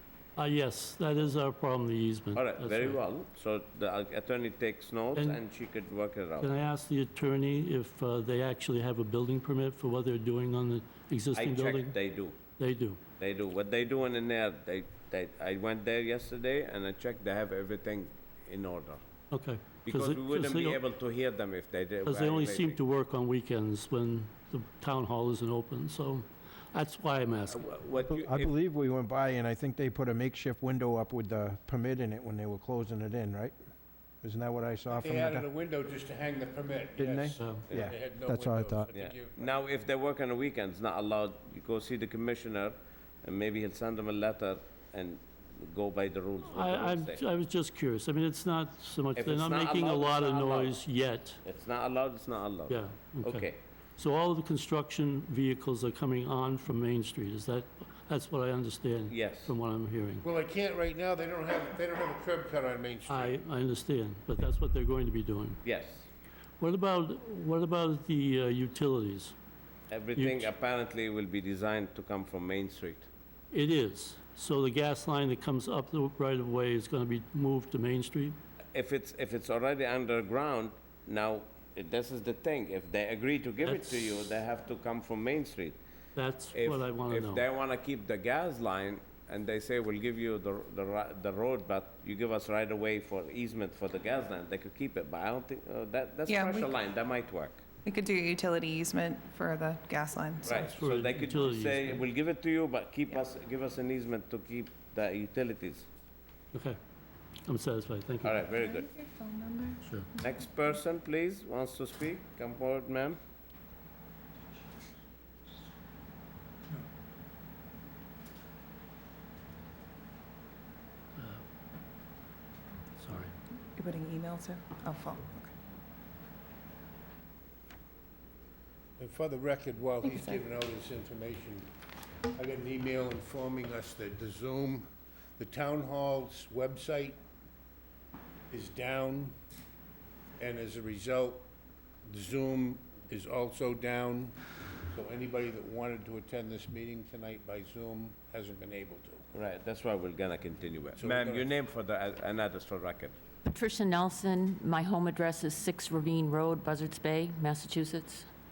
Uh, yes, that is our problem, the easement. All right, That's very right. well. So the uh, attorney takes notes And- and she could work it Can out. I ask the attorney if uh, they actually have a building permit for what they're doing on the I existing building? checked, they do. They do. They do. What they doing in there, they, they, I went there yesterday and I checked, they have everything in order. Okay. Because it- we wouldn't they be don't- able to hear them if they did. Because they only seem to work on weekends when the town hall isn't open, so that's why I'm asking. What you, I if- believe we went by, and I think they put a makeshift window up with the permit in it when they were closing it in, right? Isn't that what I saw from They the... added a do- window just to hang the permit, Didn't they? yes. So, Yeah, They had no that's what I windows. thought. think yeah. you- Now, if they work on the weekends, not allowed, you go see the commissioner and maybe he'll send them a letter and go by the rules. what I, the rules I'm- say. I was just curious. I mean, it's not so much, If they're it's not not making a allowed, it's lot of not allowed. noise yet. It's not allowed, it's not allowed. Yeah, okay. Okay, So all of the construction vehicles are coming on from Main Street, is that, that's what I understand? Yes. From what I'm hearing. Well, they can't right now, they don't have, they don't have a curb cut on Main Street. I, I understand, but that's what they're going to be doing. yes. What about, what about the uh, utilities? Everything ch- apparently will be designed to come from Main Street. It is. So the gas line that comes up the right-of-way is going to be moved to Main Street? If it's, if it's already underground, now, eh, this is the thing, if they agree to give it to you, they have to come from Main Street. That's If- what I want to know. If they want to keep the gas line, and they say, we'll give you the, the, ri- the road, but you give us right away for easement for the gas line, they could keep it, but I don't think, uh, that, that's Yeah, we pressure c- line, that might work. We could do a utility easement for the gas line. so- Right, for so they could utility say, easement. we'll give it to you, but keep us, give us an easement to keep the utilities. Okay. I'm satisfied, thank you. All right, very good. Phone number? Next person, please, wants to speak, come forward, ma'am. Sorry. You're putting email to, oh, phone, okay. And for the record, while Think he's so. giving out this information, I got an email informing us that the Zoom, the town hall's website is down, and as a result, Zoom is also down. So anybody that wanted to attend this meeting tonight by Zoom hasn't been able to. Right, that's why we're gonna continue it. we're Ma'am, gonna- your name for the, and address for record. Patricia Nelson, my home address is 6 Ravine Road, Buzzards Bay, Massachusetts.